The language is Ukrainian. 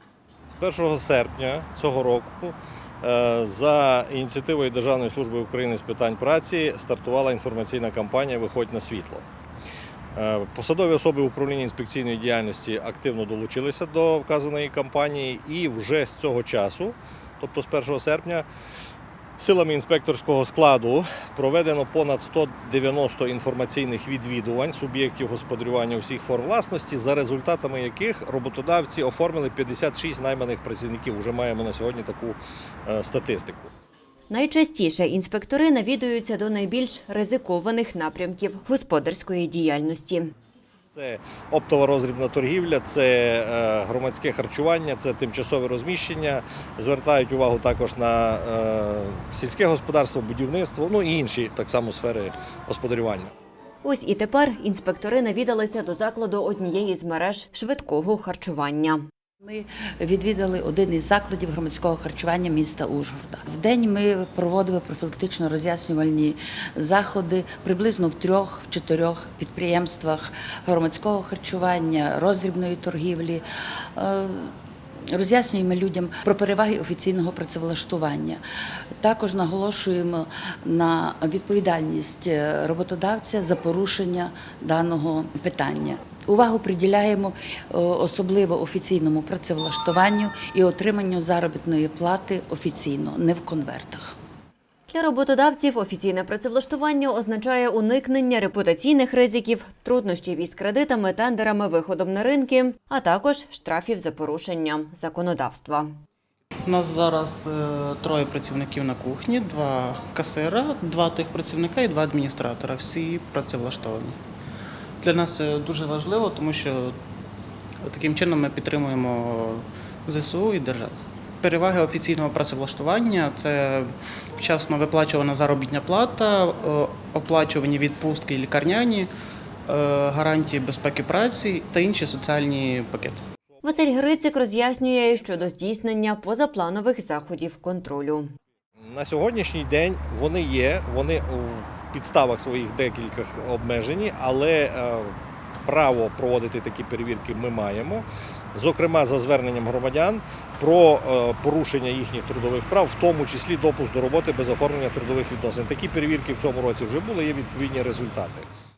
З 1 серпня цього року е, за ініціативою Державної служби України з питань праці стартувала інформаційна кампанія Виходь на світло. Е, Посадові особи управління інспекційної діяльності активно долучилися до вказаної кампанії, і вже з цього часу, тобто з 1 серпня, силами інспекторського складу проведено понад 190 інформаційних відвідувань суб'єктів господарювання усіх форм власності, за результатами яких роботодавці оформили 56 найманих працівників. Уже маємо на сьогодні таку е, статистику. Найчастіше інспектори навідуються до найбільш ризикованих напрямків господарської діяльності. Це оптова розрібна торгівля, це е, громадське харчування, це тимчасове розміщення. Звертають увагу також на е, сільське господарство, будівництво, ну і інші так само сфери господарювання. Ось і тепер інспектори навідалися до закладу однієї з мереж швидкого харчування. Ми відвідали один із закладів громадського харчування міста Ужгорода. В день ми проводимо профілактично роз'яснювальні заходи приблизно в трьох, в чотирьох підприємствах громадського харчування, роздрібної торгівлі. Роз'яснюємо людям про переваги офіційного працевлаштування. Також наголошуємо на відповідальність е, роботодавця за порушення даного питання. Увагу приділяємо е, особливо офіційному працевлаштуванню і отриманню заробітної плати офіційно, не в конвертах. Для роботодавців офіційне працевлаштування означає уникнення репутаційних ризиків, труднощів із кредитами, тендерами, виходом на ринки, а також штрафів за порушення законодавства. У нас зараз е, троє працівників на кухні, два касира, два тих працівника і два адміністратора. Всі працевлаштовані. Для нас це дуже важливо, тому що таким чином ми підтримуємо ЗСУ і державу. Переваги офіційного працевлаштування це вчасно виплачувана заробітня плата, оплачувані відпустки і лікарняні, е, гарантії безпеки праці та інші соціальні пакети. Василь Грицик роз'яснює щодо здійснення позапланових заходів контролю. На сьогоднішній день вони є, вони в підставах своїх декількох обмежені, але е, право проводити такі перевірки ми маємо. Зокрема, за зверненням громадян про е, порушення їхніх трудових прав, в тому числі допуск до роботи без оформлення трудових відносин. Такі перевірки в цьому році вже були, є відповідні результати.